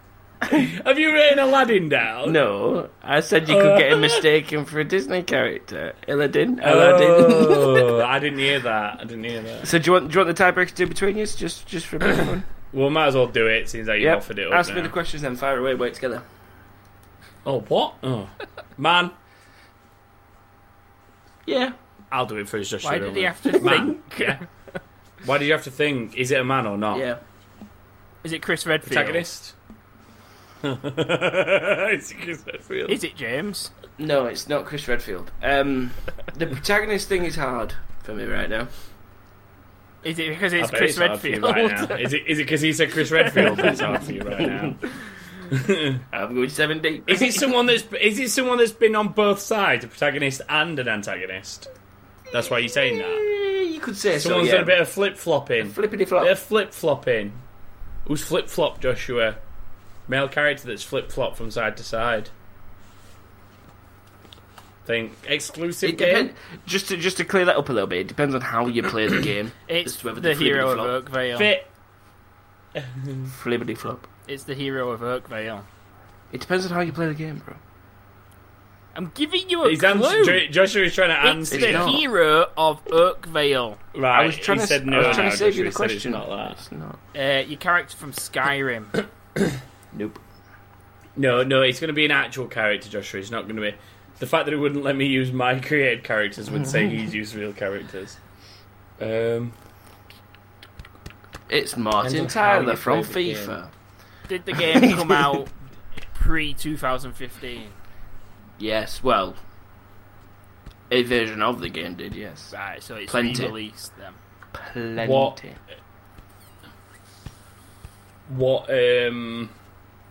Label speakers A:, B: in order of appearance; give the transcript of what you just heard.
A: Have you written Aladdin down?
B: no, I said you could get him mistaken for a Disney character. Aladdin. Aladdin.
A: Oh, I didn't hear that. I didn't hear that.
B: so do you want do you want the tiebreaker to do between you? Just just for a bit of fun.
A: Well, might as well do it since I
B: Yep.
A: offered it up
B: Ask
A: now.
B: me the questions, then fire away. Wait together.
A: Oh, what? Oh. Man,
B: Yeah.
A: I'll do it for his just
C: Why
A: shut
C: did
A: up.
C: he have to
A: Man.
C: think?
A: Yeah. Why did you have to think? Is it a man or not?
B: Yeah.
C: Is it Chris Redfield?
A: Protagonist? It's Chris Redfield.
C: Is it James?
B: No, it's not Chris Redfield. Um, the protagonist thing is hard for me right now.
C: Is it because
A: I
C: it's
A: bet
C: Chris
A: hard for you
C: Redfield?
A: Right now. Is it is it because he said Chris Redfield? That's hard for you right now.
B: I'm going seven deep.
A: Is it someone that's is it someone that's been on both sides, a protagonist and an antagonist? That's why you're saying that.
B: Eh, You could say
A: Someone's
B: so.
A: done
B: Yeah.
A: a bit of flip flopping.
B: Flippity
A: bit
B: flop.
A: of flip flopping. Who's flip flop, Joshua? Male character that's flip flop from side to side. Think exclusive
B: It
A: game.
B: depends. Just to just to clear that up a little bit, it depends on how you play the game.
C: It's
B: As to whether
C: the
B: they flippity
C: hero of
B: flop.
C: Oakvale.
A: Fit.
B: Flippity flop.
C: It's the hero of Oakvale.
B: It depends on how you play the game, bro.
C: I'm giving you a
A: He's
C: clue.
A: ans- Jo- Joshua is trying to
C: it's
A: answer.
C: the
A: you.
B: not.
C: hero of Oakvale.
A: Right.
B: I was trying
A: he
B: to
A: said
B: I
A: no.
B: was trying
A: now,
B: to save you
A: Joshua
B: the
A: said it's
B: question.
A: not that.
B: It's not.
C: Uh, your character from Skyrim.
B: Nope.
A: No, no, it's going to be an actual character, Joshua. It's not going to be. The fact that he wouldn't let me use my created characters would say he's used real characters. Um,
B: It's
A: Depends
B: Martin
A: on how you
B: Tyler from
A: play the
B: FIFA.
C: Did the game come out pre 2015?
B: Yes. Well, a version of the game did. Yes.
C: Right, so it's
B: Plenty.
C: re-released then.
B: Plenty.
A: What- what um,